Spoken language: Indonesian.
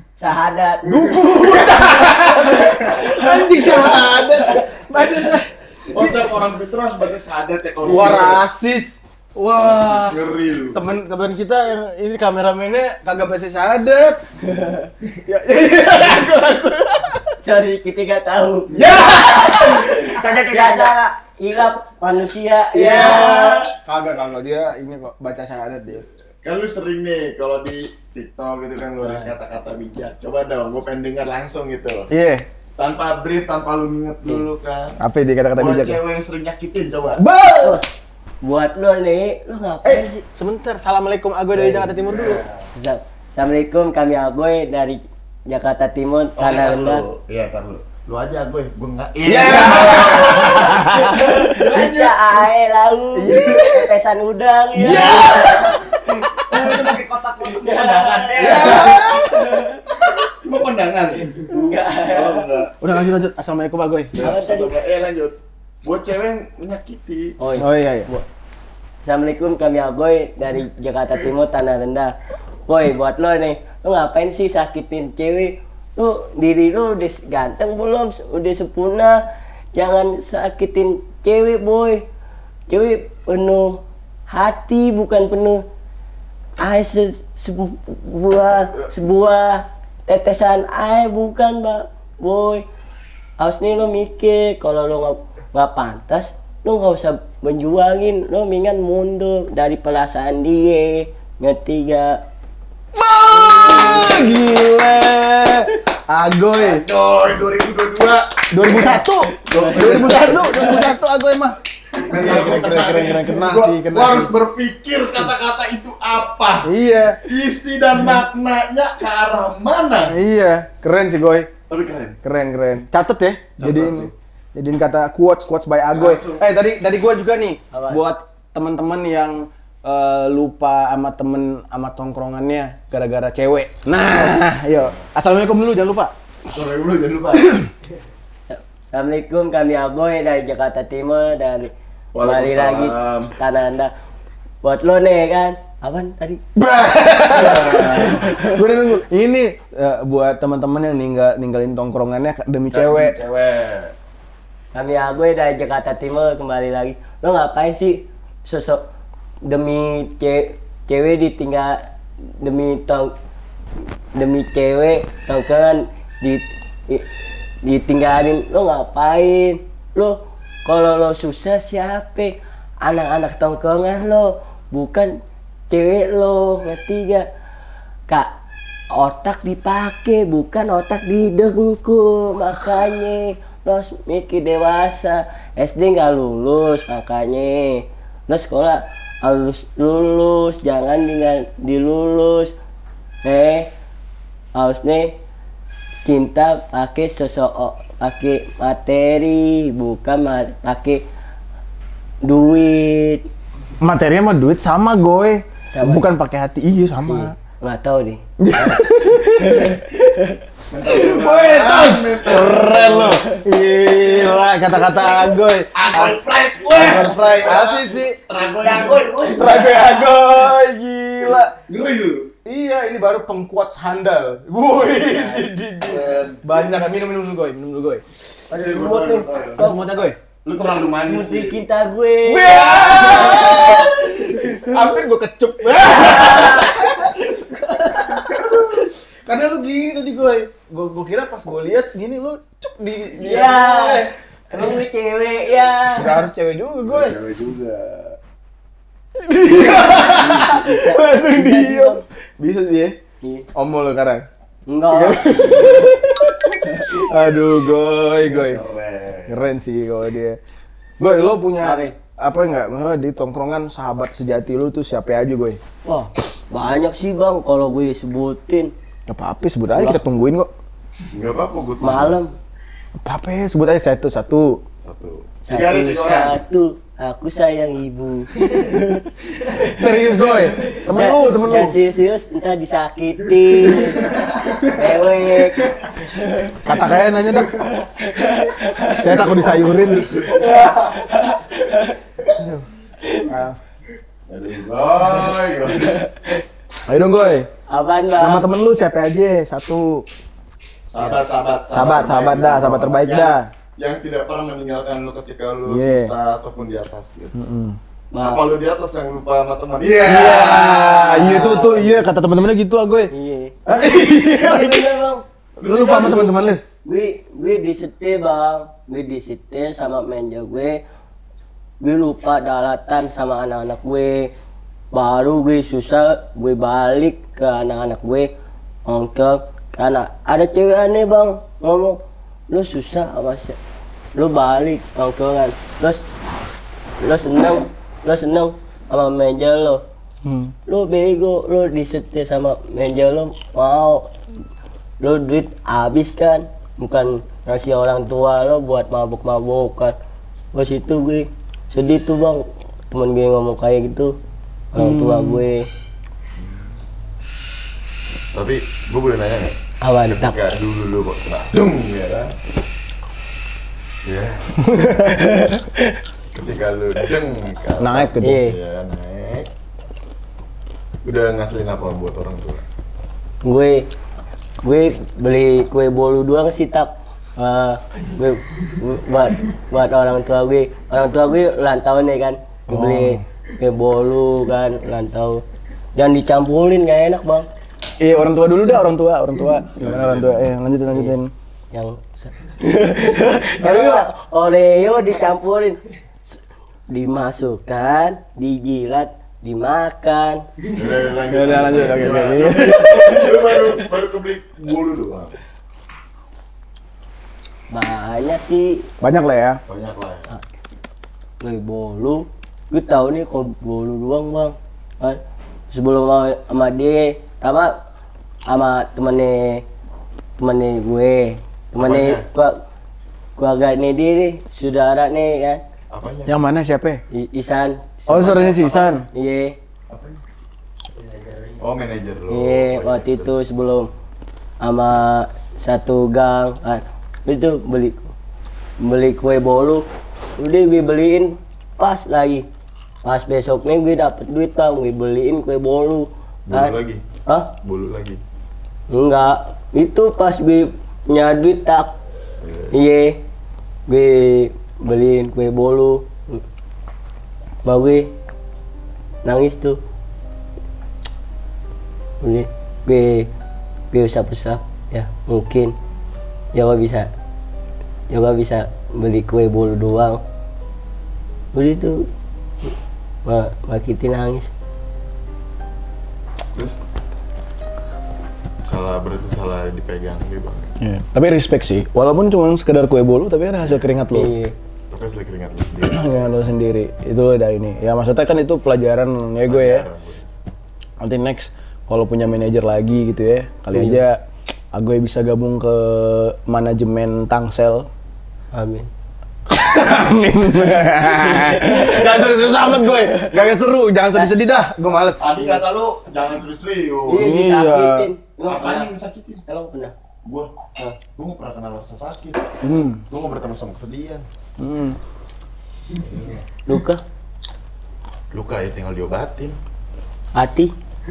Sahadat. anjing sama ada. Baca Oh, setiap orang pintar harus baca syahadat ya kalau Wah gitu. rasis. Wah. Ngeri lu. Temen temen kita yang ini kameramennya kagak baca syahadat. ya, ya, ya, gua langsung. Sorry, kita nggak tahu. Ya. Kagak biasa hilap manusia. Ya. Ya. Kagak kagak dia ini kok baca syahadat dia. Kan lu sering nih kalau di TikTok gitu kan ngeluarin kata-kata bijak. Coba dong, gue pengen dengar langsung gitu. Iya. Tanpa brief, tanpa lu nginget dulu kan. Apa dia kata-kata Buat bijak? ya? cewek yang sering nyakitin coba. Bal. Buat lo nih, lo ngapain Eh, sih? sebentar. Assalamualaikum Agoy dari Jakarta Timur dulu. Assalamualaikum. Kami Agoy dari Jakarta Timur, Oh, Tanah iya, Rendah. lu. Iya, tar lu. Lu aja gue, gue enggak. Iya. Bisa ae lau. Tetesan udang ya. Iya. Pakai kotak. Iya. Cuma kondangan. Enggak. Oh, enggak. Udah lanjut lanjut. Assalamualaikum. Apa tadi? Coba, eh lanjut. Buat cewek yang menyakiti. Oh, iya. Oh iya iya. Assalamualaikum, kami Agoy dari Jakarta Timur, Tanah Rendah. Woi, buat lo nih, lo ngapain sih sakitin cewek? Lu diri lu udah ganteng belum? Udah sempurna. Jangan sakitin cewek, boy. Cewek penuh hati, bukan penuh air se- sebuah sebuah tetesan air bukan, Mbak. Boy. Harusnya lo mikir kalau lo nggak nggak pantas, lo nggak usah menjuangin, lo mendingan mundur dari perasaan dia. Ngerti gak? Ah, gila. Agoy. Doi, 2022. 2001. 2001. 2001 Agoy mah. Keren, keren, keren, keren, kena sih, kena Gua harus berpikir kata-kata itu apa. Iya. Isi dan maknanya ke arah mana. Iya, keren sih Goy. Tapi keren. Keren keren. Catet ya. Jadi. Jadiin kata quotes quotes by Agoy. Langsung. Eh tadi dari gua juga nih buat teman-teman yang eh, lupa sama temen sama tongkrongannya gara-gara cewek. Nah, ayo. Assalamualaikum dulu jangan lupa. Sorry dulu, jangan lupa. Assalamualaikum, kami Agoy dari Jakarta Timur dan kembali lagi. Tanah Anda. Buat lo nih kan, apaan tadi? Gue udah nunggu. Ini eh, buat teman-teman yang ninggal ninggalin tongkrongannya demi cewek. Cewek. Kami Agoy dari Jakarta Timur kembali lagi. Lo ngapain sih sosok demi ce cewek ditinggal demi tong demi cewek tongkrongan di, di- ditinggalin lo ngapain? Lo kalau lo susah siapa? Anak-anak tongkrongan lo bukan cewek lo ngerti gak? Kak otak dipakai bukan otak didengkul makanya lo mikir dewasa. SD nggak lulus makanya. Lo sekolah harus lulus jangan dengan dilulus eh harus nih cinta pakai sosok pakai materi bukan pakai duit Materinya mah duit sama goy. Sama. Bukan pakai hati. Iya sama. nggak tahu nih Woi, tos. Keren lo. Gila kata-kata Agoy. Agoy pride gue. Agoy asli sih. Teragoy agoy. gue. Agoy Agoy gila. Ngeri lu. Iya, ini baru pengkuat handal. Woi, di, di, di. banyak minum minum dulu goy, minum dulu goy. Ayo, semut nih. Semutnya goy? Lu terlalu manis sih. cinta gue Hampir gue kecup. Karena lu gini tadi gue, gue gue kira pas gue lihat gini lu cuk di Iya Emang gue cewek ya Gak harus cewek juga gue. Cewek juga. Langsung diem. Bisa sih ya. Iya. Omol lu sekarang. Enggak Aduh, goy, goy. Keren. Sih kalau dia. Goy, lo punya Apa? apa enggak? Maksudnya di tongkrongan sahabat sejati lu tuh siapa aja, goy? Wah banyak sih bang kalau gue sebutin Gak apa-apa, sebut aja kita tungguin kok. Enggak apa-apa gue. Malam Apa-apa, sebut aja satu-satu. Satu. Satu, Tiga tiga orang. satu aku sayang ibu. Serius goy. Temen lu, temen lu. Dan serius entah disakiti. Ewek. Kata kayak nanya dah. Saya takut disayurin. Aduh, goy. Ayo dong goy. Apaan bang? Nama temen lu siapa aja? Satu. Sahabat, sahabat, Sahabat, sahabat dah, sahabat terbaik Yang- dah. Yang tidak pernah meninggalkan lu ketika lu Iya. susah ataupun di atas gitu. Bang. Apa lu di atas yang lupa sama teman? Iya. Ah, iya tuh tuh iya kata temen-temennya gitu ah gue. Iya. Ah, Iya bener bang. Lu lupa sama teman-teman lu? Gue gue disetir bang. Gue disetir sama manajer gue. Gue lupa dalatan sama anak-anak gue. Baru gue susah, gue balik ke anak-anak gue. Ongkel, karena ada cewek aneh bang ngomong, lu susah apa sih? Lu balik ongkelan, terus lu seneng, lu seneng sama manajer lo. Hmm. Lu bego, lu disetir sama manajer lo mau lo duit habis kan bukan ngasih orang tua lo buat mabuk-mabukan pas itu gue sedih tuh bang temen gue ngomong kayak gitu orang tua gue Tapi gue boleh nanya nggak? awan tak dulu lu kok kena dung ya kan? Iya. Ketika lu deng Naik gitu. Iya. Iya, naik. Udah ngasilin apa buat orang tua? gue gue beli kue bolu doang sih tak Eh, gue buat buat orang tua gue orang tua gue ulang tahun nih kan gue beli kue bolu kan ulang tahun jangan dicampurin gak enak bang Iya orang tua dulu dah orang tua orang tua. Gimana orang tua? Eh lanjutin lanjutin. yang Karena Oreo dicampurin dimasukkan, dijilat, dimakan. Lanjut. Udah lanjut oke oke. Baru baru kebeli bulu doang. Banyak sih Banyak lah ya. Banyak lah. ya. gue bolu. Gue tahu nih kok bolu doang bang. Kan, Sebelum sama, sama dia, sama sama temennya temennya gue, temennya gua keluarga ini dia nih, saudara nih kan, Apanya? Yang mana siapa? I- Isan. Oh saudaranya si Isan. Iya. Oh, manajer lu. Iya, waktu itu sebelum sama satu gang kan itu beli beli kue bolu udah gue beliin pas lagi. Pas besoknya gue dapet duit bang. Gue beliin kue bolu. Bulu kan? lagi. Hah? Bulu lagi. enggak. Itu pas gue punya duit tak. Iya gue beliin kue bolu. Baru gue nangis tuh. Udah gue gue usap-usap. Ya mungkin. Ya gak bisa. Ya gak bisa beli kue bolu doang udah itu Ma, Mbak Kitty nangis Terus salah berarti salah dipegang gitu bang. Iya. Tapi respect sih. Walaupun cuma sekedar kue bolu tapi ada hasil keringat lo. iya Tapi hasil keringat lu sendiri. Keringat lo sendiri. Itu ada ini. Ya maksudnya kan itu pelajaran ya gue ya. Nanti next kalau punya manajer lagi gitu ya, kali aja Agoy bisa gabung ke manajemen Tangsel. Amin. Gak serius amat gue. Gak seru, jangan sedih-sedih dah. Gue males. Tadi kata lu jangan serius-serius. iya Iya. disakitin yang disakitin? emang pernah Gua, Hah? gua gak pernah kenal rasa sakit. Hmm. Gua gak bertemu sama kesedihan. Hmm. luka Luka ya tinggal diobatin. hati